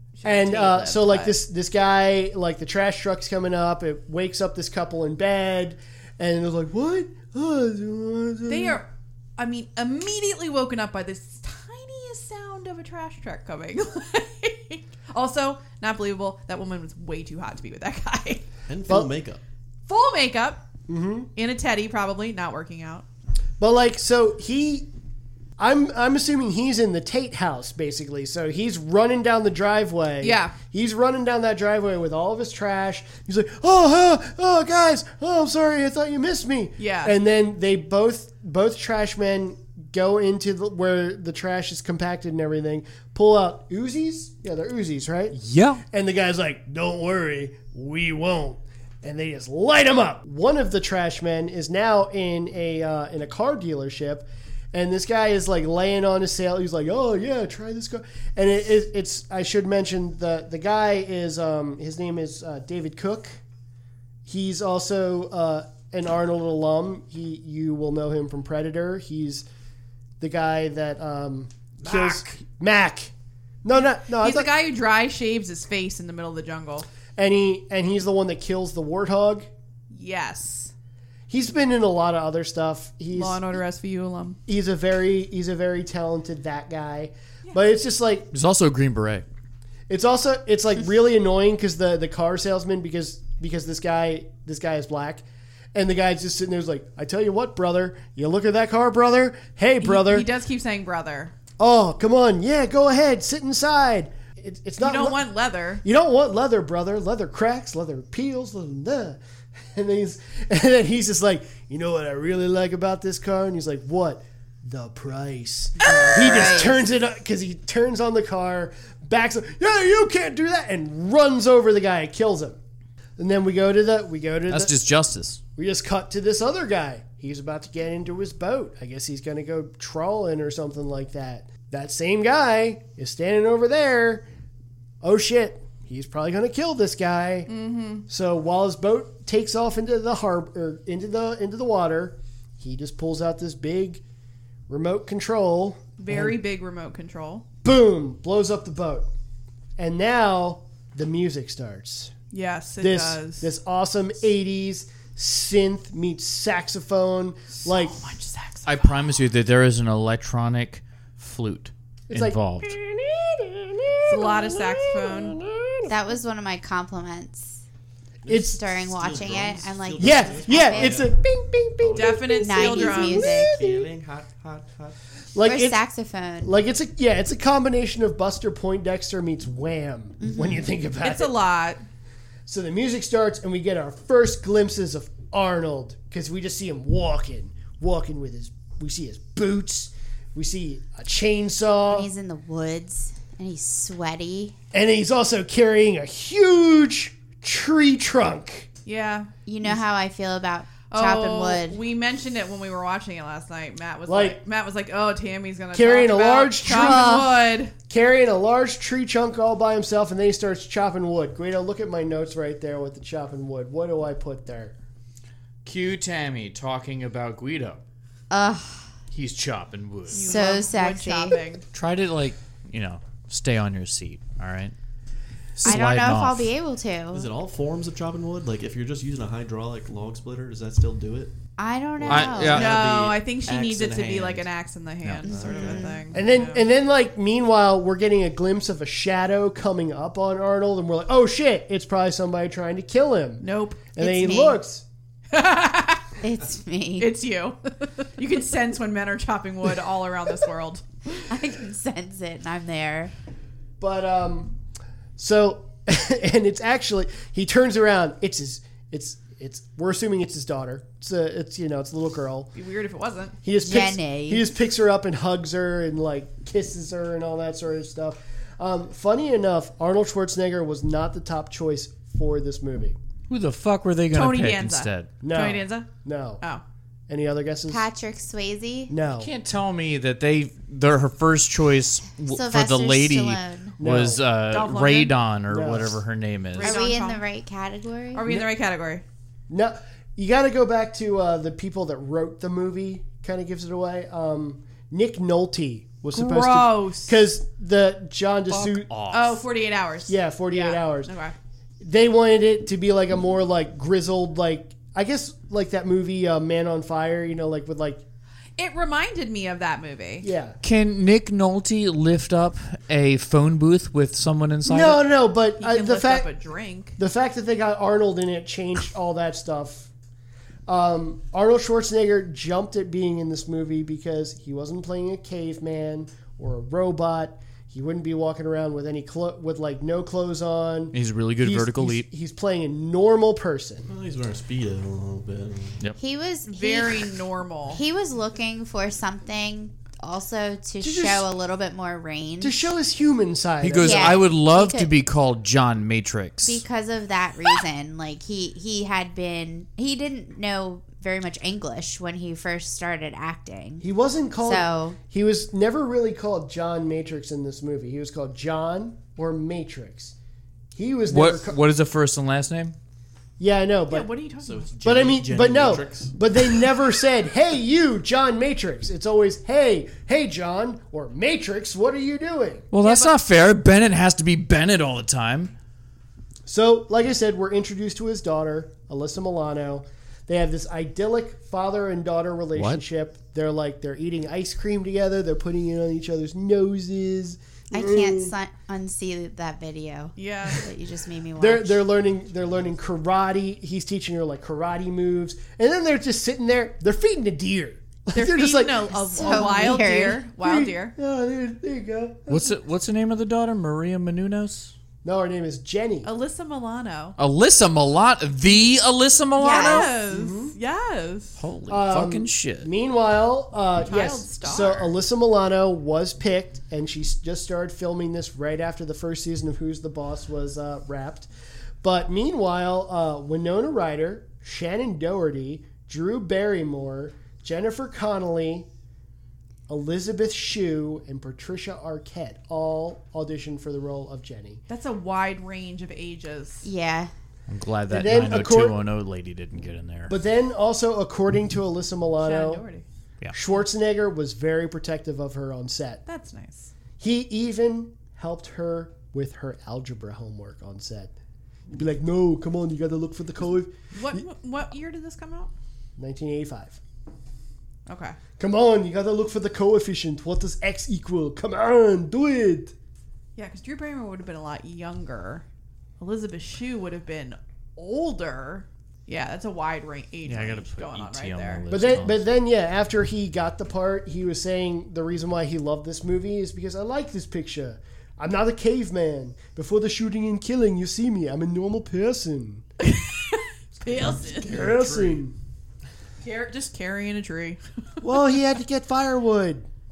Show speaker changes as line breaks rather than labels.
and
Tate
uh,
lived,
so like
but-
this this guy like the trash truck's coming up. It wakes up this couple in bed, and they're like, "What?" Oh,
They
Mm.
are, I mean, immediately woken up by this tiniest sound of a trash truck coming. also, not believable. That woman was way too hot to be with that guy.
And full makeup.
Full makeup.
Mm-hmm.
In a teddy, probably not working out.
But like, so he, I'm I'm assuming he's in the Tate house basically. So he's running down the driveway.
Yeah.
he's running down that driveway with all of his trash. He's like, oh, oh, oh, guys, oh, I'm sorry, I thought you missed me.
Yeah.
and then they both both trash men go into the, where the trash is compacted and everything. Pull out Uzis. Yeah, they're Uzis, right?
Yeah.
And the guy's like, don't worry, we won't. And they just light him up. One of the trash men is now in a uh, in a car dealership, and this guy is like laying on his sale. He's like, "Oh yeah, try this car." And it, it, it's I should mention the the guy is um, his name is uh, David Cook. He's also uh, an Arnold alum. He you will know him from Predator. He's the guy that um, kills Mac. No, no, no. I
He's
thought-
the guy who dry shaves his face in the middle of the jungle.
and he and he's the one that kills the warthog.
Yes.
He's been in a lot of other stuff. He's
Law and Order SVU alum.
he's a very he's a very talented that guy. But it's just like
There's also a Green Beret.
it's also it's like really annoying because the the car salesman because because this guy this guy is black, and the guy's just sitting there's like I tell you what brother you look at that car brother hey brother
He does keep saying brother.
oh come on yeah go ahead sit inside it, it's not
You don't
le-
want leather.
you don't want leather, brother. Leather cracks, leather peels, leather. Nah. And then he's and then he's just like, you know what I really like about this car? And he's like, what? The price. he just turns it up because he turns on the car, backs up. Yeah, you can't do that, and runs over the guy, kills him. And then we go to the we go to
That's
the,
just justice.
we just cut to this other guy. He's about to get into his boat. I guess he's going to go trawling or something like that. That same guy is standing over there. Oh shit, he's probably going to kill this guy. Mm-hmm. So while his boat takes off into the harbor, into the into the water, he just pulls out this big remote control.
Very big remote control.
Boom, blows up the boat, and now the music starts
Yes, it
this
does.
this awesome 80s synth meets saxophone like
Much sex.
I promise you that there is an electronic flute
It's like-
involved.
It's a lot of saxophone.
That was one of my compliments
it's
during watching it. I'm like,
yeah yeah it's a bing bing bing
Definite steel
90s
drums.
music.
Feeling hot, hot, hot.
like
Or
it's
saxophone.
like it's a yeah it's a combination of Buster Poindexter meets Wham when you think about
Mm-hmm. It's
it
a lot.
so the music starts and we get our first glimpses of Arnold because we just see him walking walking with his we see his boots we see a chainsaw
He's in the woods and he's sweaty.
and he's also carrying a huge tree trunk
Yeah.
You know how I feel about chopping wood.
Oh, We mentioned it when we were watching it last night. Matt was
Like-
like, Matt was like, "Oh, Tammy's gonna
Carrying
talk
a
about
large
chopping wood."
carrying a large tree chunk all by himself, and then he starts chopping wood. Guido, look at my notes right there with the chopping wood. What do I put there?
Cue Tammy talking about Guido.
Ugh,
He's chopping wood.
Love
so
wood
sexy. I
chopping.
Try to like, you know, stay on your seat. All right.
don't know if I'll be able
Is
to.
it all forms of chopping wood? Like if you're just using a hydraulic log splitter, does that still do it?
I don't know.
I- yeah.
That'd
No,
be
Um, I think she
axe
needs
in
it to be
hand.
like an axe in the hand, sort of a thing.
And then,
Yeah.
and then, like meanwhile, we're getting a glimpse of a shadow coming up on Arnold, and we're like, "Oh shit! It's probably somebody trying to kill him."
nope,
and then he
It's me.
looks.
It's me.
it's you. you can sense when men are chopping wood all around this world.
I can sense it and I'm there.
But um, so and it's actually he turns around. It's his. It's it's. We're assuming it's his daughter. It's a. It's you know. It's a little girl.
It'd be weird if it wasn't.
He just picks,
Jenny.
he just picks her up and hugs her and like kisses her and all that sort of stuff. Um, funny enough, Arnold Schwarzenegger was not the top choice for this movie.
Who the fuck were they going
Tony
to pick
Danza.
instead?
No,
Tony Danza.
no.
Oh,
Any other guesses?
Patrick Swayze.
no.
You can't tell me that they their her first choice w- for
Sylvester
the lady
Stallone.
was uh,
Dolph Lundgren?
Radon or
Yes.
whatever her name is.
Radon.
Are we in
Tom.
the right category?
Are we in the right category?
No, you got to go back to uh, the people that wrote the movie. Kind of gives it away. Um, Nick Nolte was supposed
Gross.
to because the John DeSue.
Oh, 48 hours.
Yeah, forty eight
Yeah.
hours.
Okay.
They wanted it to be like a more like grizzled like I guess like that movie uh, Man on Fire. You know, like with like
It reminded me of that movie.
yeah.
Can Nick Nolte lift up a phone booth with someone inside?
No,
it?
no, but
You
uh,
can
the
lift
fact
up a drink.
the fact that they got Arnold in it changed all that stuff. Um, Arnold Schwarzenegger jumped at being in this movie because he wasn't playing a caveman or a robot. He wouldn't be walking around with any clo- with like no clothes on.
He's a really good vertical
he's,
leap.
He's playing a normal person.
Well, he's wearing speedo a little bit.
He was he-
Very normal.
He was looking for something also to show
just-
a little bit more range
To show his human side.
He goes,
Yeah,
I would love
he
to
could-
be called John Matrix.
because of that reason. like he he had been he didn't know very much English when he first started acting.
he wasn't called.
So-
He was never really called John Matrix in this movie. He was called John or Matrix. He was never.
what
ca-
What is the first and last name?
yeah, I know, but
yeah, what are you talking
So
about?
it's
But I
Jenny-
mean,
Jenny
but no,
Matrix.
but they never said, "Hey, you, John Matrix." It's always, "Hey, hey, John," or "Matrix, what are you doing?"
Well, that's not fair. Bennett has to be Bennett all the time.
So, like I said, we're introduced to his daughter, Alyssa Milano. They have this idyllic father and daughter relationship. They're like they're eating ice cream together. They're putting it on each other's noses.
I can't
Mm.
si- unsee that video
Yeah.
that you just made me watch.
They're they're learning they're learning karate. He's teaching her like karate moves, and then they're just sitting there. They're feeding a deer.
They're,
just
feeding
like,
a, a, a
So
wild
weird.
deer. Wild deer.
oh, there, there you go.
What's it, What's the name of the daughter? Maria Menounos?
No, her name is Jenny.
Alyssa Milano.
Alyssa Milano? The Alyssa Milano?
Yes.
Mm-hmm.
Yes.
Holy fucking shit.
Meanwhile, uh, yes,
star.
so Alyssa Milano was picked, and she s- just started filming this right after the first season of Who's the Boss was uh, wrapped. But meanwhile, uh, Winona Ryder, Shannon Doherty, Drew Barrymore, Jennifer Connelly, Elizabeth Shue, and Patricia Arquette all auditioned for the role of Jenny.
That's a wide range of ages.
yeah.
I'm glad that
then,
90210 lady didn't get in there.
But then, also according to Alyssa
Shannon
Milano,
Doherty.
Schwarzenegger was very protective of her on set.
That's nice.
He even helped her with her algebra homework on set. He'd be like, "No, come on, you got to look for the code."
What what year did this come out?
1985.
Okay.
Come on, you got to look for the coefficient. What does x equal? Come on, do it.
Yeah, because Drew Barrymore would have been a lot younger. Elizabeth Shue would have been older. Yeah, that's a wide range age
yeah, I gotta
range
put ET
going
on,
on right there.
the
But
list.
then, but then, yeah. After he got the part, he was saying the reason why he loved this movie is because I like this picture. I'm not a caveman. Before the shooting and killing, you see me. I'm a normal person.
Pilsen.
Person.
Car- just carrying a tree,
Well, he had to get firewood.